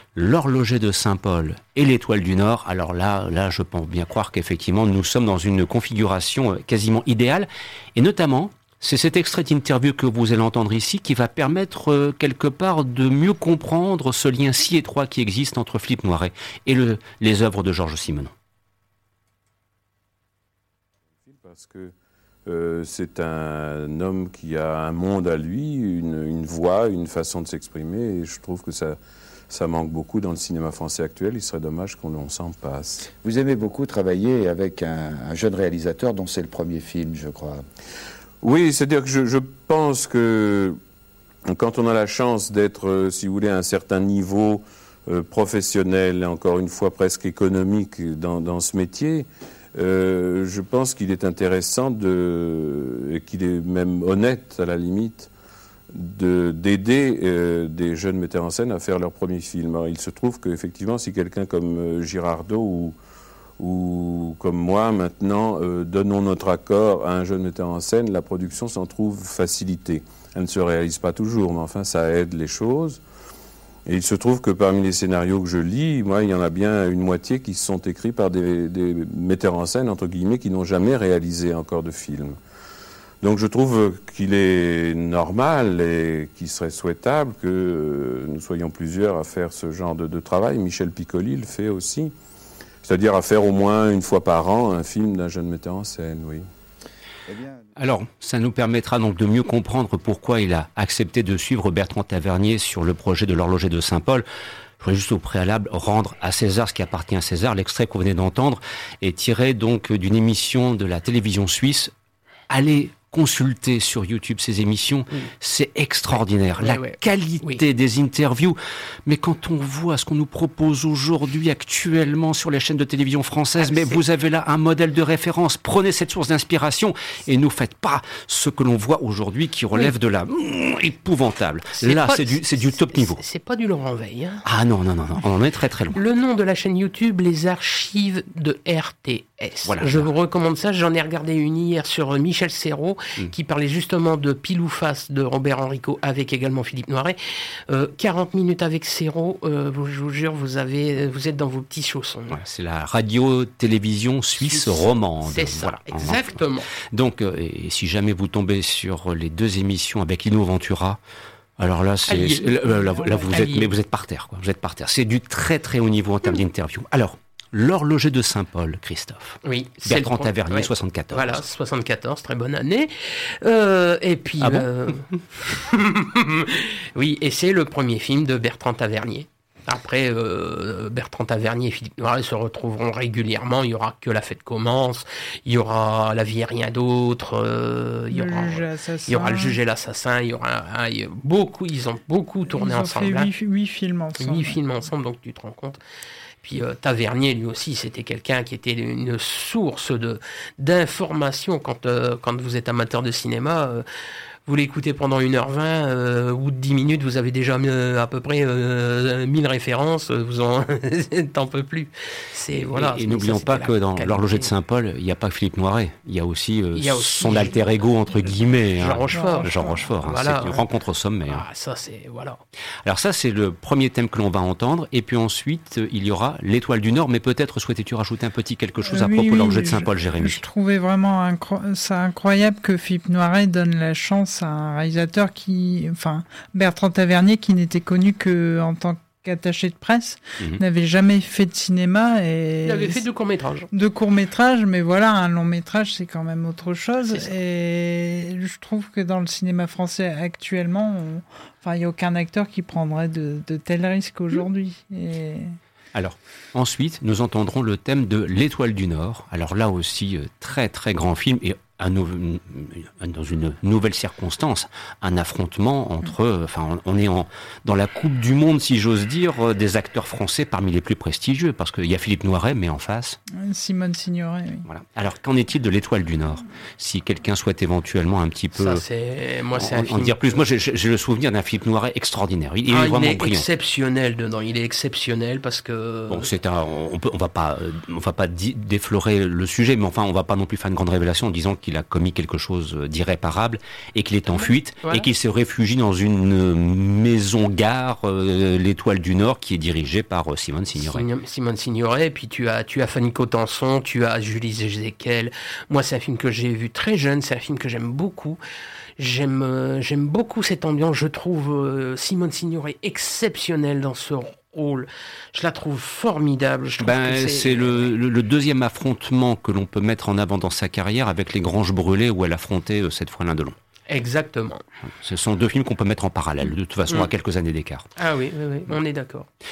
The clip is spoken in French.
l'horloger de Saint-Paul et l'étoile du Nord, alors là, là, je pense bien croire qu'effectivement, nous sommes dans une configuration euh, quasiment idéale. Et notamment, c'est cet extrait d'interview que vous allez entendre ici qui va permettre euh, quelque part de mieux comprendre ce lien si étroit qui existe entre Philippe Noiret et le, les œuvres de Georges Simenon. Parce que euh, c'est un homme qui a un monde à lui, une, une voix, une façon de s'exprimer, et je trouve que ça, ça manque beaucoup dans le cinéma français actuel. Il serait dommage qu'on s'en passe. Vous aimez beaucoup travailler avec un, un jeune réalisateur dont c'est le premier film, je crois. Oui, c'est-à-dire que je, je, pense que quand on a la chance d'être, euh, si vous voulez, à un certain niveau euh, professionnel, encore une fois presque économique dans, dans ce métier, euh, je pense qu'il est intéressant de, et qu'il est même honnête à la limite d'aider euh, des jeunes metteurs en scène à faire leur premier film. Il se trouve qu'effectivement, si quelqu'un comme euh, Girardot ou, ou comme moi, maintenant, euh, donnons notre accord à un jeune metteur en scène, la production s'en trouve facilitée. Elle ne se réalise pas toujours, mais enfin, ça aide les choses. Et il se trouve que parmi les scénarios que je lis, moi, il y en a bien une moitié qui sont écrits par des, des metteurs en scène, entre guillemets, qui n'ont jamais réalisé encore de film. Donc je trouve qu'il est normal et qu'il serait souhaitable que nous soyons plusieurs à faire ce genre de, de travail. Michel Piccoli le fait aussi, c'est-à-dire à faire au moins une fois par an un film d'un jeune metteur en scène, oui. Alors, ça nous permettra donc de mieux comprendre pourquoi il a accepté de suivre Bertrand Tavernier sur le projet de l'horloger de Saint-Paul. Je voudrais juste au préalable rendre à César ce qui appartient à César. L'extrait qu'on venait d'entendre est tiré donc d'une émission de la télévision suisse. Allez consulter sur YouTube ces émissions, mmh. c'est extraordinaire. La qualité des interviews. Mais quand on voit ce qu'on nous propose aujourd'hui, actuellement, sur les chaînes de télévision françaises, ah, mais vous avez là un modèle de référence. Prenez cette source d'inspiration et ne faites pas ce que l'on voit aujourd'hui qui relève de la mmh, épouvantable. Là, c'est du, du top niveau. C'est pas du Laurent Veil. Hein. Ah non, non, non, non, on en est très très loin. Le nom de la chaîne YouTube, les archives de RTS. Voilà, Je voilà. vous recommande ça. J'en ai regardé une hier sur Michel Serrault mmh. qui parlait justement de Pile ou Face de Robert Enrico avec également Philippe Noiret. Euh, 40 minutes avec Serrault, euh, je vous jure, vous, avez, vous êtes dans vos petits chaussons. C'est la radio-télévision suisse, suisse, romande. C'est ça, voilà. exactement. Donc, euh, et si jamais vous tombez sur les deux émissions avec Lino Ventura, alors là, c'est là, là, là, vous êtes, mais vous êtes par terre, quoi. Vous êtes par terre. C'est du très très haut niveau en termes d'interview. Alors, L'horloger de Saint-Paul, Christophe. Oui. Bertrand Tavernier, ouais. 74. Voilà, 74, très bonne année. Euh, et puis... Ah bon euh... oui, et c'est le premier film de Bertrand Tavernier. Après, euh, Bertrand Tavernier et Philippe Noiret se retrouveront régulièrement. Il y aura que la fête commence. Il y aura La vie et rien d'autre. Euh, il, y aura, il y aura le juge et l'assassin. Il y aura il y a beaucoup. Ils ont beaucoup tourné ils ont ensemble. Fait huit, huit films ensemble. Huit films ensemble, donc tu te rends compte. Puis euh, Tavernier, lui aussi, c'était quelqu'un qui était une source de d'informations quand, euh, quand vous êtes amateur de cinéma. Euh, vous l'écoutez pendant 1h20, euh, ou 10 minutes, vous avez déjà euh, à peu près euh, 1000 références, vous en t'en peux plus. C'est voilà. Et, et n'oublions pas que dans l'horloger de Saint-Paul, il n'y a pas que Philippe Noiret, il y a aussi, euh, il y a aussi son alter ego entre guillemets, Jean hein, Rochefort. Jean Rochefort. Hein, voilà, c'est une rencontre au sommet. Ah, ça c'est voilà. Alors ça c'est le premier thème que l'on va entendre, et puis ensuite il y aura l'étoile du Nord, mais peut-être souhaitais-tu rajouter un petit quelque chose à oui, propos oui, de l'orloger de Saint-Paul, Jérémy? Je trouvais vraiment incro ça incroyable que Philippe Noiret donne la chance un réalisateur qui, enfin, Bertrand Tavernier, qui n'était connu que en tant qu'attaché de presse, Mhm. n'avait jamais fait de cinéma et Il avait fait deux courts-métrages. de courts métrages, mais voilà, un long métrage, c'est quand même autre chose. C'est. Et je trouve que dans le cinéma français actuellement, on- enfin, il n'y a aucun acteur qui prendrait de, de tels risques aujourd'hui. Et... Alors, ensuite, nous entendrons le thème de L'Étoile du Nord. Alors là aussi, euh, très très grand film et un nou- dans une nouvelle circonstance, un affrontement entre, euh, enfin, on est en, dans la Coupe du Monde, si j'ose dire, euh, des acteurs français parmi les plus prestigieux, parce qu'il y a Philippe Noiret, mais en face, Simone Signoret, oui. voilà. Alors, qu'en est-il de l'Étoile du Nord? Si quelqu'un souhaite éventuellement un petit peu Ça, c'est moi, c'est en, un en film. dire plus, moi j'ai- le souvenir d'un Philippe Noiret extraordinaire. Il, il Ah, est vraiment il est brillant. exceptionnel dedans. Il est exceptionnel parce que. Bon, c'est un, on peut, on va pas, euh, on va pas déflorer le sujet, mais enfin, on va pas non plus faire une grande révélation en disant qu'il a commis quelque chose d'irréparable et qu'il est en fuite Voilà. et qu'il se réfugie dans une euh, maison gare, euh, l'Étoile du Nord, qui est dirigée par euh, Simone Signoret. Signo- Simone Signoret, puis tu as, tu as Fanny Cotenson, tu as Julie Zézéquel. Moi, c'est un film que j'ai vu très jeune, c'est un film que j'aime beaucoup. J'aime, euh, j'aime beaucoup cette ambiance. Je trouve Simone Signoret exceptionnelle dans ce Je la trouve formidable. Je trouve Ben, c'est le, le- le deuxième affrontement que l'on peut mettre en avant dans sa carrière avec Les Granges Brûlées où elle affrontait euh, cette fois l'un de l'autre. Exactement. Ce sont deux films qu'on peut mettre en parallèle, de toute façon Mm. à quelques années d'écart. Ah oui, oui, oui, on est d'accord.